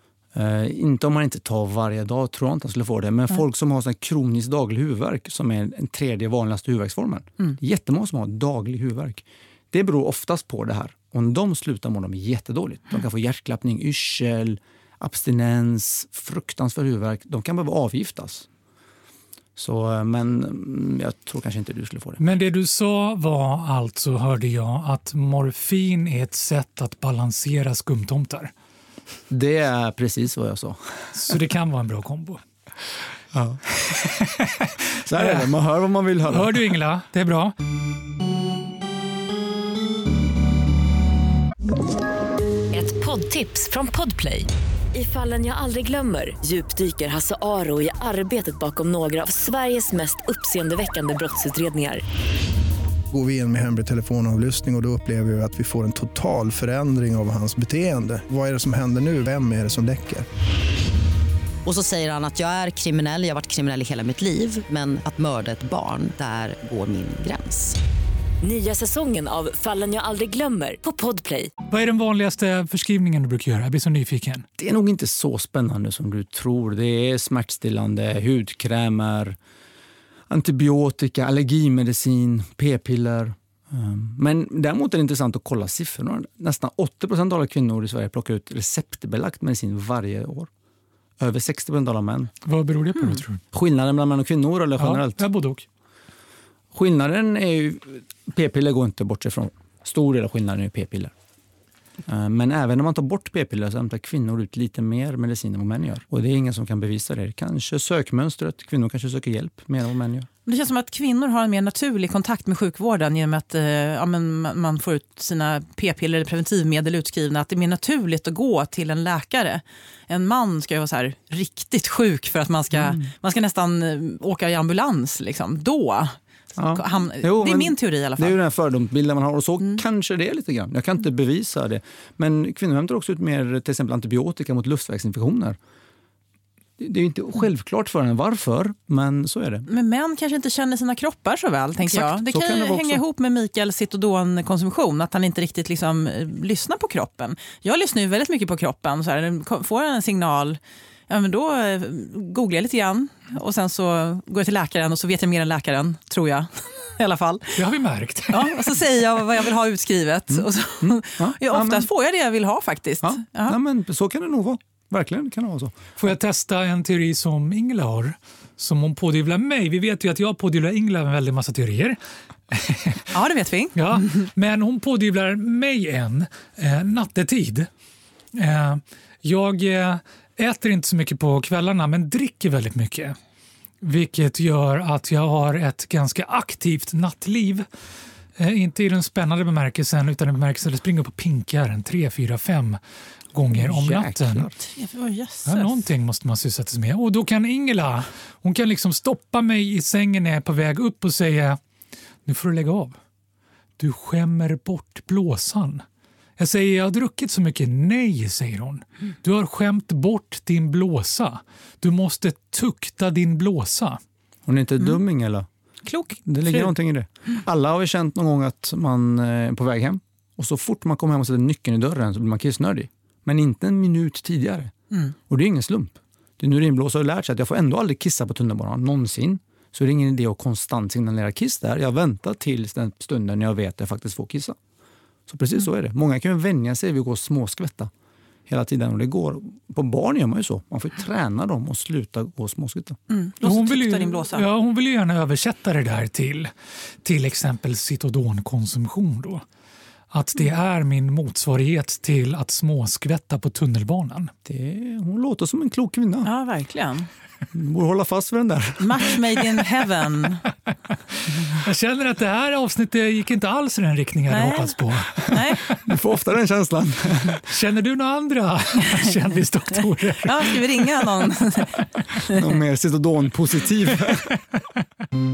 eh, inte om han inte tar varje dag, tror jag inte han skulle få det. Men folk som har sån här kronisk daglig huvudvärk, som är den tredje vanligaste huvudvärksformen. Det är Jättemånga som har daglig huvudvärk. Det beror oftast på det här. Om de slutar mår de jättedåligt. De kan få hjärtklappning, yrsel, abstinens, fruktansvärd huvudvärk. De kan behöva avgiftas. Så, eh, men mm, jag tror kanske inte du skulle få det. Men det du sa var alltså, hörde jag, att morfin är ett sätt att balansera skumtomtar. Det är precis vad jag sa. Så det kan vara en bra kombo. Så här är det, man hör vad man vill höra. Hör du Ingela? Det är bra. Ett poddtips från Podplay. I fallen jag aldrig glömmer djupdyker Hasse Aro i arbetet bakom några av Sveriges mest uppseendeväckande brottsutredningar. Går vi in med hemlig telefonavlyssning och, och då upplever vi att vi får en total förändring av hans beteende. Vad är det som händer nu? Vem är det som läcker? Och så säger han att jag är kriminell, jag har varit kriminell i hela mitt liv men att mörda ett barn, där går min gräns. Nya säsongen av Fallen jag aldrig glömmer på Podplay. Vad är den vanligaste förskrivningen du brukar göra? Jag blir så nyfiken. det är nog inte så spännande som du tror. Det är smärtstillande, hudkrämer, antibiotika, allergimedicin, p-piller. Ehm, Men däremot är det intressant att kolla siffrorna. Nästan 80 av alla kvinnor i Sverige plockar ut receptbelagt medicin varje år. Över 60 av alla män. Vad beror det på då, tror du? Skillnaden mellan män och kvinnor eller generellt? Ja, både och. Skillnaden är ju... P-piller går inte bort ifrån. Stor del av skillnaden är ju p-piller. Eh, Men även när man tar bort p-piller så hämtar kvinnor ut lite mer medicin än vad män gör. Och det är ingen som kan bevisa det. Kanske sökmönstret. Kvinnor kanske söker hjälp mer än vad män gör. Men det känns som att kvinnor har en mer naturlig kontakt med sjukvården genom att eh, ja, men man- man får ut sina p-piller eller preventivmedel utskrivna. Att det är mer naturligt att gå till en läkare. En man ska ju vara så här, riktigt sjuk för att man ska, Mm. man ska nästan eh, åka i ambulans. Liksom. Då Ja. hamn, Jo, Det är men min teori i alla Det är ju fall. den här fördomsbilden man har och så kanske det är lite grann. Jag kan inte bevisa det. Men kvinnor hämtar också ut mer till exempel antibiotika mot luftvägsinfektioner. Det det är ju inte självklart för en varför, men så är det. Men män kanske inte känner sina kroppar så väl. tänker Exakt, jag. Det så kan, kan ju det vara hänga också. ihop med Mikaels Citodon-konsumtion. Att han inte riktigt liksom, eh, lyssnar på kroppen. Jag lyssnar ju väldigt mycket på kroppen. Så här, ko- får jag en signal, ja, men då eh, googlar jag lite grann. Och sen så går jag till läkaren och så vet jag mer än läkaren, tror jag. I alla fall. Det har vi märkt. Ja, och så säger jag vad jag vill ha utskrivet. Och så, Mm. Ja, ja, oftast ja, men- får jag det jag vill ha faktiskt. Ja, Ja. Nej, men så kan det nog vara. Verkligen kan det vara så. Får jag testa en teori som Ingela har? Som hon pådyvlar mig. Vi vet ju att jag pådyvlar Ingela en väldig massa teorier. ja, det vet vi. Ja, men hon pådyvlar mig en eh, nattetid. Eh, jag eh, äter inte så mycket på kvällarna, men dricker väldigt mycket. Vilket gör att jag har ett ganska aktivt nattliv. Eh, inte i den spännande bemärkelsen, utan i bemärkelsen att jag springer upp och pinkar en tre, fyra, fem gånger om natten. Jäklar. Oh, jösses. Ja, någonting måste man sysselsätta sig med. Och då kan Ingela, hon kan liksom stoppa mig i sängen när jag är på väg upp och säga nu får du lägga av. Du skämmer bort blåsan. Jag säger jag har druckit så mycket. Nej, säger hon. Du har skämt bort din blåsa. Du måste tukta din blåsa. Hon är inte dum, Ingela. Klok Det ligger fru. någonting i det. Alla har vi känt någon gång att man eh, är på väg hem och så fort man kommer hem och sätter nyckeln i dörren så blir man kissnödig. Men inte en minut tidigare. Och det är ingen slump. Det är nu urinblåsare har lärt sig att jag får ändå aldrig kissa på tunnelbanan någonsin. Så det är ingen idé att konstant signalera kiss där. Jag väntar tills den stunden när jag vet att jag faktiskt får kissa. Så precis så är det. Många kan ju vänja sig vid att gå och småskvätta hela tiden. Och det går. På barn gör man ju så. Man får ju träna dem att sluta gå och småskvätta. Och så Hon vill, tuktar ju, din blåsa. ja, hon vill ju gärna översätta det där till till exempel Citodonkonsumtion. Då. Att Mm. det är min motsvarighet till att småskvätta på tunnelbanan. Det, hon låter som en klok kvinna. Ja, verkligen. Hon borde hålla fast vid den där. Match made in heaven. Jag känner att det här avsnittet gick inte alls i den riktning jag hade Nej. hoppats på. Nej. Du får ofta den känslan. Känner du några andra kändisdoktorer? Ja, ska vi ringa någon? Någon mer citodon-positiv.